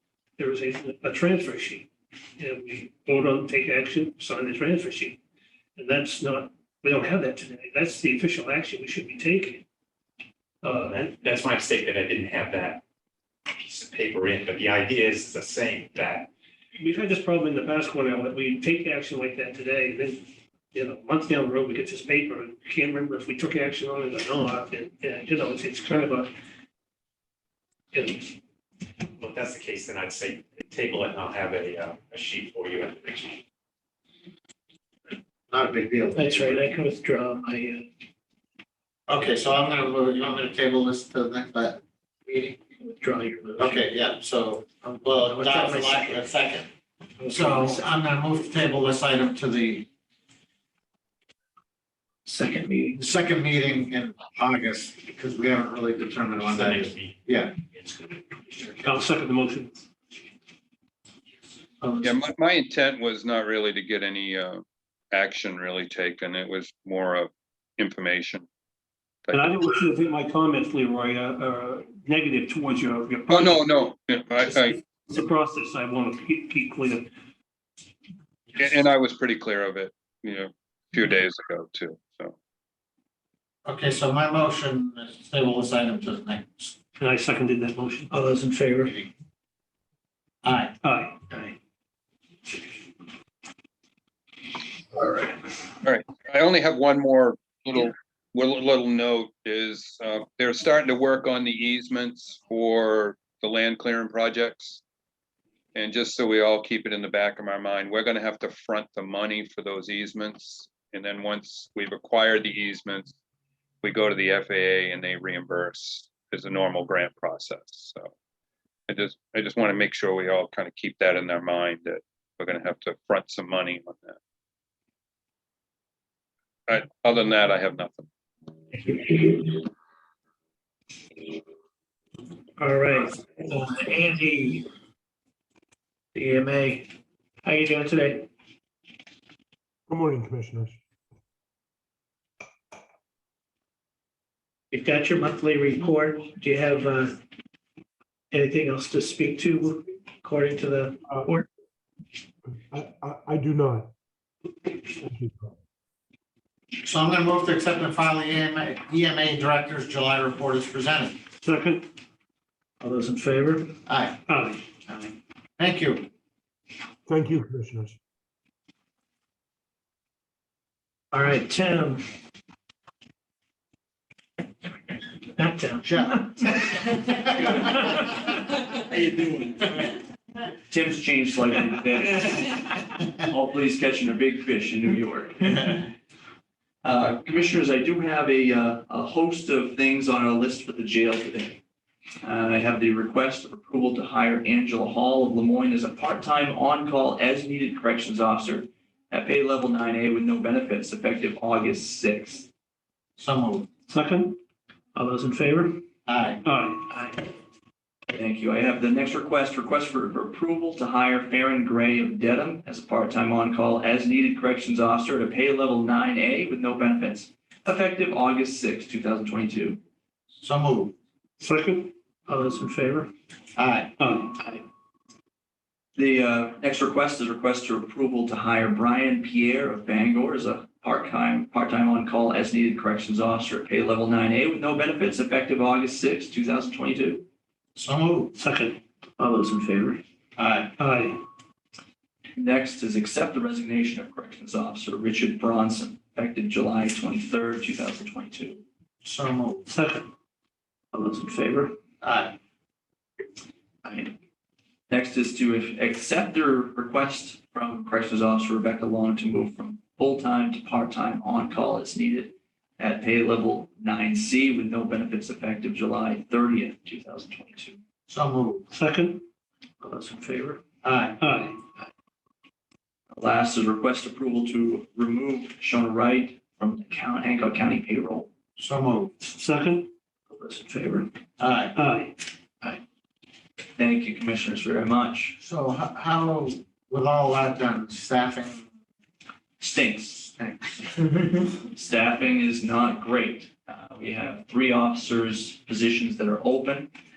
there is a, a transfer sheet. And we vote on, take action, sign the transfer sheet. And that's not, we don't have that today. That's the official action we should be taking. Uh, Uh, that- that's my mistake that I didn't have that piece of paper in, but the idea is the same, that we've had this problem in the past, Cornell, that we take action like that today, and then, you know, a month down the road, we get this paper, and we can't remember if we took action on it or not, and, and, you know, it's, it's kind of a, you know, well, if that's the case, then I'd say table it and I'll have a, uh, a sheet for you at the next meeting. Not a big deal. That's right, I can withdraw my, uh, Okay, so I'm gonna move, you want me to table this to the next uh, meeting? uh, withdraw your motion. Okay, yeah, so, um, well, not for lack of a second. So I'm gonna move to table this item to the Second meeting. second meeting in August, because we haven't really determined when It's the that next is. meeting. Yeah. I'll second the motion. Um, Yeah, my, my intent was not really to get any, uh, action really taken. It was more of information. And I don't want you to think my comments, Leroy, are- are negative towards your. your- Oh, no, no, yeah, I, It's a process I want to keep, keep clear. I, and I was pretty clear of it, you know, a few days ago too, so. Okay, so my motion is to table this item to the next And I seconded that motion. All those in favor? meeting. Aye. Aye. Aye. I only have one more little, little, little note is, uh, they're starting to work on the easements for the land clearing projects. And just so we all keep it in the back of our mind, we're gonna have to front the money for those easements. And then once we've acquired the easements, we go to the FAA and they reimburse as a normal grant process, so. I just, I just wanna make sure we all kind of keep that in our mind that we're gonna have to front some money on that. But other than that, I have nothing. All right, uh, Andy. EMA, how you doing today? Good morning, Commissioners. You've got your monthly report. Do you have, uh, anything else to speak to according to the report? I, I, I do not. Thank you. So I'm gonna move to accept and file the E EMA, EMA Director's July report as presented. Second, All those in favor? Aye. aye. Aye. Thank you. Thank you, Commissioners. All right, Tim. Not Tim. Jeff. How you doing? Tim's changed slightly today. Hopefully he's catching a big fish in New York. Uh, Commissioners, I do have a, uh, a host of things on our list for the jail today. Uh, I have the request of approval to hire Angela Hall of Lemoyne as a part-time on-call as-needed corrections officer at pay level 9A with no benefits effective August 6th. So moved. Second, All those in favor? Aye. aye. Thank you. I have the next request, request for approval to hire Farron Gray of Dedham as a part-time on-call as-needed corrections officer at a pay level 9A with no benefits, effective August 6, 2022. So moved. Second, All those in favor? Aye. aye. The uh, next request is request for approval to hire Brian Pierre of Bangor as a part-time, part-time on-call as-needed corrections officer at pay level 9A with no benefits, effective August 6, 2022. So moved. Second, All those in favor? Aye. aye. Next is accept the resignation of corrections officer Richard Bronson, effective July 23rd, 2022. So moved. Second, All those in favor? Aye. Aye. Next is to accept the request from Corrections Officer Rebecca Long to move from full-time to part-time on-call as needed at pay level nine C with no benefits effective July thirtieth, two thousand twenty-two. So moved. second, All those in favor? Aye. aye. Last is request approval to remove Shona Wright from the count, Hancock County payroll. So moved. Second, All those in favor? Aye. aye. Thank you, Commissioners, very much. So ho- how, with all that done, staffing? Stinks. Staffing is not great. Uh, we have three officers' positions that are open.